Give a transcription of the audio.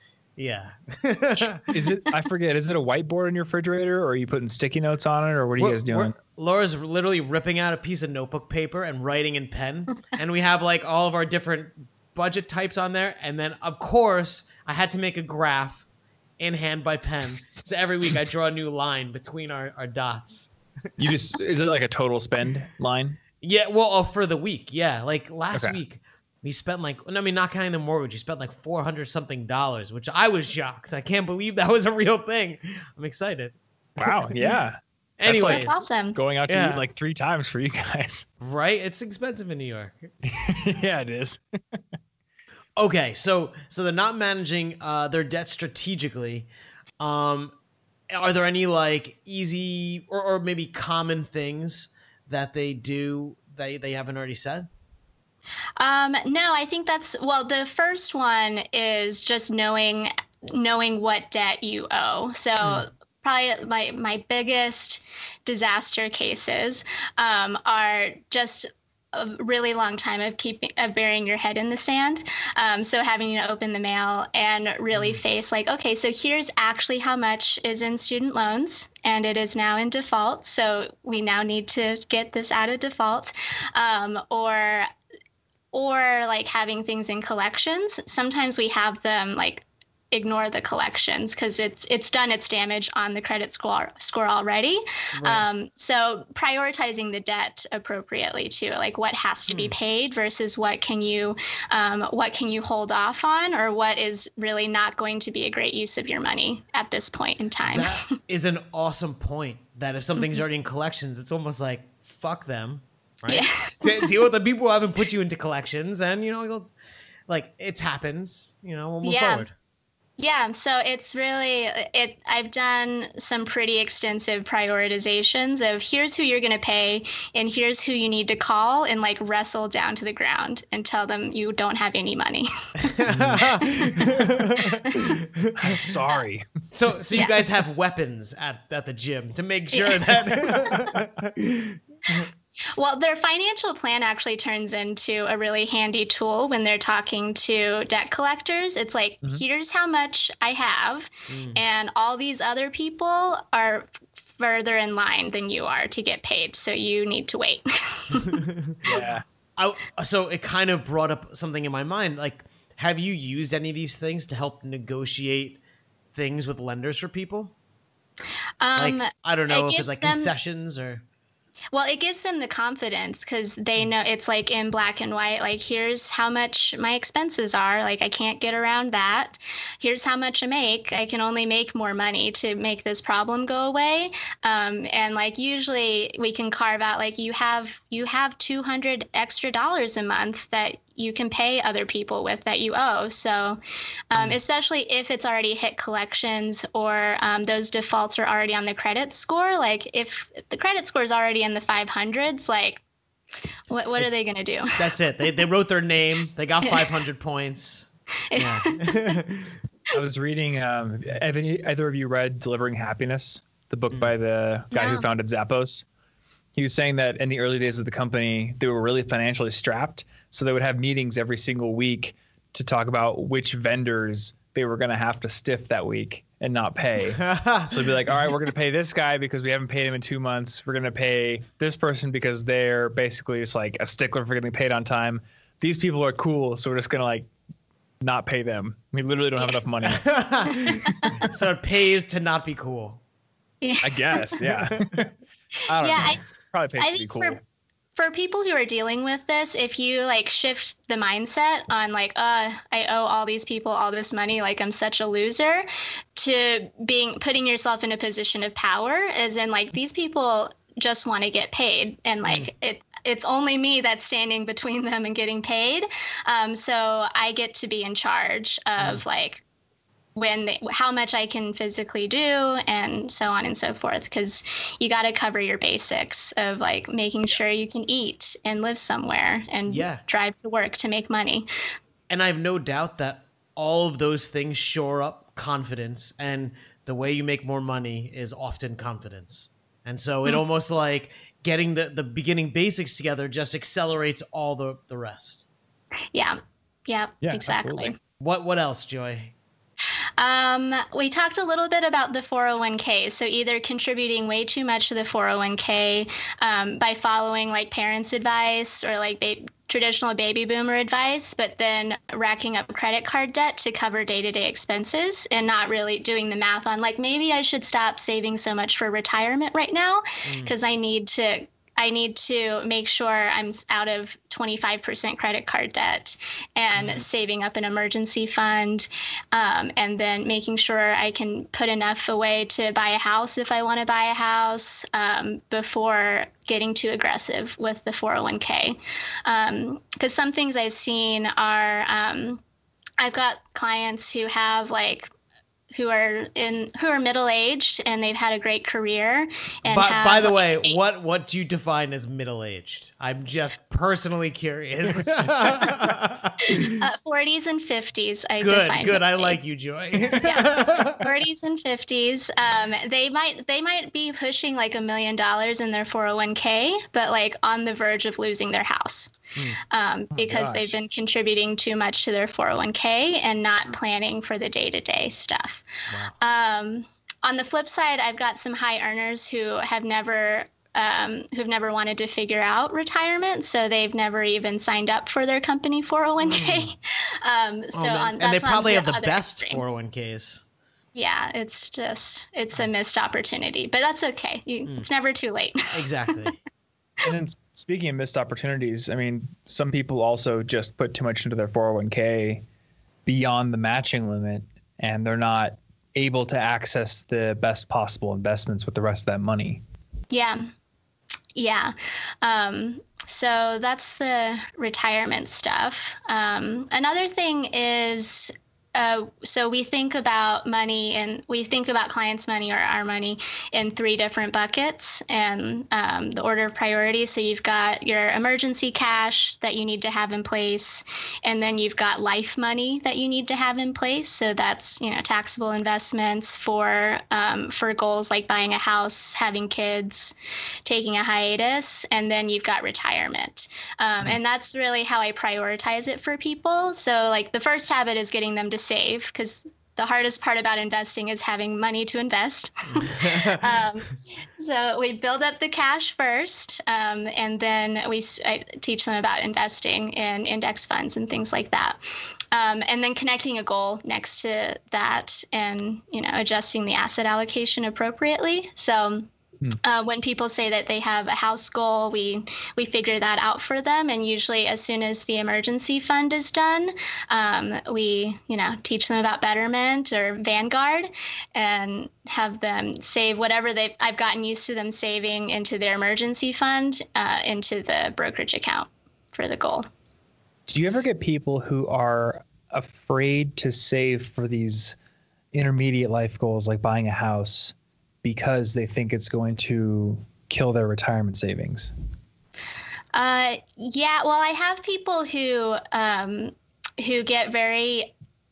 yeah. Is it? I forget. Is it a whiteboard in your refrigerator, or are you putting sticky notes on it, or what are you We're- guys doing? Laura's literally ripping out a piece of notebook paper and writing in pen, and we have like all of our different budget types on there. And then, of course, I had to make a graph in hand by pen. So every week I draw a new line between our, our dots. You just is it like a total spend line? Yeah, well, oh, for the week, yeah. Like last Okay. week, we spent like, I mean, not counting the mortgage, we spent like four hundred something dollars, which I was shocked. I can't believe that was a real thing. I'm excited. Wow. Yeah. anyway, that's awesome Going out to Yeah. eat like three times for you guys. right? It's expensive in New York. yeah, it is. Okay, so so they're not managing uh, their debt strategically. Um, are there any like easy or, or maybe common things that they do that they haven't already said? Um, no, I think that's well. The first one is just knowing knowing what debt you owe. So probably my my biggest disaster cases um, are just a really long time of keeping of burying your head in the sand. Um, so having to open the mail and really face like, okay, so here's actually how much is in student loans, and it is now in default. So we now need to get this out of default, um, or or like having things in collections. Sometimes we have them like ignore the collections because it's it's done its damage on the credit score score already. Right. Um, so prioritizing the debt appropriately too, like what has to be paid versus what can you um, what can you hold off on, or what is really not going to be a great use of your money at this point in time. That is an awesome point. That if something's already in collections, it's almost like fuck them, right? Yeah. Deal with the people who haven't put you into collections, and you know, like it's happens. You know, we'll move Yeah. forward. Yeah, so it's really it. I've done some pretty extensive prioritizations of here's who you're going to pay, and here's who you need to call and like wrestle down to the ground and tell them you don't have any money. I'm sorry. So, so you Yeah. guys have weapons at, at the gym to make sure that. Well, their financial plan actually turns into a really handy tool when they're talking to debt collectors. It's like, here's how much I have, and all these other people are further in line than you are to get paid. So you need to wait. Yeah. I, so it kind of brought up something in my mind. Like, have you used any of these things to help negotiate things with lenders for people? Um, Like, I don't know it if gives it's like them- concessions or. Well, it gives them the confidence because they know it's like in black and white. Like, here's how much my expenses are. Like, I can't get around that. Here's how much I make. I can only make more money to make this problem go away. Um, and like, usually we can carve out like you have you have 200 extra dollars a month that you can pay other people with that you owe. So, um, mm. especially if it's already hit collections or um, those defaults are already on the credit score. Like if the credit score is already in the 500s, like what, what are they going to do? That's it. They, they wrote their name. They got 500 points. Yeah. I was reading. Um, have any, either of you read "Delivering Happiness," the book by the guy no. who founded Zappos? he was saying that in the early days of the company, they were really financially strapped. So they would have meetings every single week to talk about which vendors they were going to have to stiff that week and not pay. so they'd be like, all right, we're going to pay this guy because we haven't paid him in two months. We're going to pay this person because they're basically just like a stickler for getting paid on time. These people are cool. So we're just going to like not pay them. We literally don't have enough money. so it pays to not be cool. I guess. Yeah. I don't yeah, know. I- Probably pays I think cool. For, for people who are dealing with this, if you like shift the mindset on like, uh, I owe all these people all this money, like I'm such a loser, to being putting yourself in a position of power, as in like these people just want to get paid, and like mm. it it's only me that's standing between them and getting paid. Um, so I get to be in charge of mm. like when they, how much I can physically do and so on and so forth because you got to cover your basics of like making sure you can eat and live somewhere and yeah. drive to work to make money. And I have no doubt that all of those things shore up confidence and the way you make more money is often confidence. And so it mm. almost like getting the, the beginning basics together just accelerates all the, the rest. Yeah. Yeah, yeah exactly. Absolutely. What what else, Joy? Um, we talked a little bit about the 401k. So either contributing way too much to the 401k um, by following like parents' advice or like ba- traditional baby boomer advice, but then racking up credit card debt to cover day to day expenses and not really doing the math on like maybe I should stop saving so much for retirement right now because mm. I need to I need to make sure I'm out of 25% credit card debt and mm-hmm. saving up an emergency fund, um, and then making sure I can put enough away to buy a house if I want to buy a house um, before getting too aggressive with the 401k. Because um, some things I've seen are um, I've got clients who have like who are in who are middle aged and they've had a great career. And by, by the way, what what do you define as middle aged? I'm just personally curious. uh, 40s and 50s. I good, good. I like you, Joy. yeah, 40s and 50s. Um, they might they might be pushing like a million dollars in their 401k, but like on the verge of losing their house. Hmm. Um, oh, because they've been contributing too much to their 401k and not planning for the day to day stuff. Wow. Um, on the flip side, I've got some high earners who have never um, who've never wanted to figure out retirement, so they've never even signed up for their company 401k. Mm. Um, so oh, on, and they probably have the best extreme. 401ks. Yeah, it's just it's a missed opportunity, but that's okay. You, mm. It's never too late. exactly. and then speaking of missed opportunities, I mean, some people also just put too much into their 401k beyond the matching limit, and they're not able to access the best possible investments with the rest of that money. Yeah. Yeah. Um, so that's the retirement stuff. Um, another thing is uh, so we think about money and we think about clients' money or our money in three different buckets and um, the order of priority. So you've got your emergency cash that you need to have in place, and then you've got life money that you need to have in place. So that's you know taxable investments for um, for goals like buying a house, having kids, taking a hiatus, and then you've got retirement. Um, and that's really how I prioritize it for people. So like the first habit is getting them to save because the hardest part about investing is having money to invest. um, so we build up the cash first, um, and then we I teach them about investing in index funds and things like that. Um, and then connecting a goal next to that, and you know adjusting the asset allocation appropriately. So Uh, when people say that they have a house goal, we we figure that out for them, and usually as soon as the emergency fund is done, um, we you know teach them about Betterment or Vanguard, and have them save whatever they I've gotten used to them saving into their emergency fund uh, into the brokerage account for the goal. Do you ever get people who are afraid to save for these intermediate life goals like buying a house because they think it's going to kill their retirement savings? Uh, yeah, well, I have people who um, who get very